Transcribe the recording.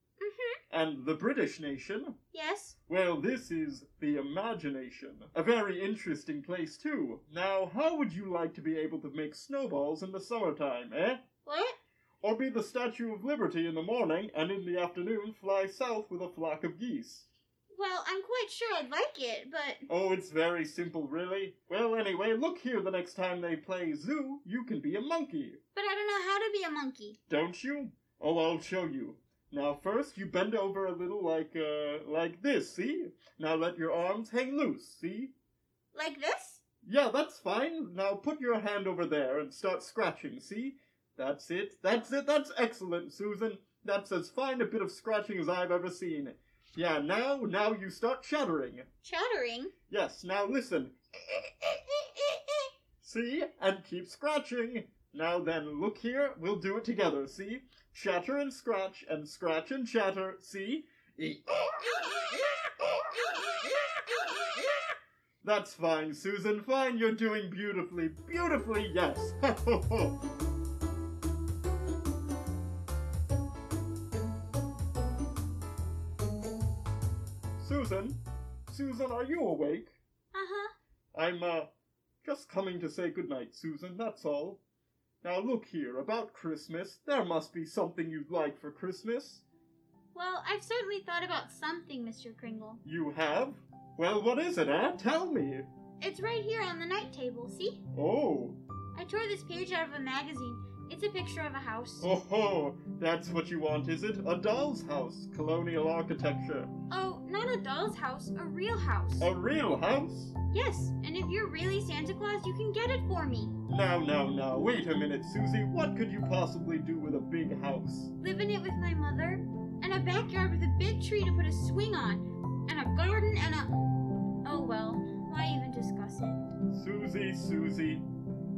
And the British nation. Mm-hmm. Yes. Well, this is the imagination. A very interesting place, too. Now, how would you like to be able to make snowballs in the summertime, eh? What? Or be the Statue of Liberty in the morning and in the afternoon fly south with a flock of geese? Well, I'm quite sure I'd like it, but Oh, it's very simple, really. Well, anyway, look here the next time they play zoo, you can be a monkey. but I don't know how to be a monkey. Don't you? Oh, I'll show you. Now, first, you bend over a little like, uh, like this, see? Now let your arms hang loose, see? Like this? Yeah, that's fine. Now put your hand over there and start scratching, see? That's it. That's it. That's excellent, Susan. That's as fine a bit of scratching as I've ever seen. Yeah, now, now you start chattering. Chattering. Yes, now listen. See? And keep scratching. Now then, look here. We'll do it together, see? Chatter and scratch, and scratch and chatter, see? E- That's fine, Susan. Fine, you're doing beautifully. Beautifully, yes. Susan? Susan, are you awake? Uh huh. I'm, uh, just coming to say goodnight, Susan, that's all. Now look here, about Christmas, there must be something you'd like for Christmas. Well, I've certainly thought about something, Mr. Kringle. You have? Well, what is it, eh? Tell me. It's right here on the night table, see? Oh, I tore this page out of a magazine. It's a picture of a house. oh ho, that's what you want, is it? A doll's house, colonial architecture. Oh, not a doll's house, a real house. A real house? Yes, and if you're really Santa Claus, you can get it for me. Now, now, now, wait a minute, Susie. What could you possibly do with a big house? Live in it with my mother, and a backyard with a big tree to put a swing on, and a garden and a. Oh well, why even discuss it? Susie, Susie.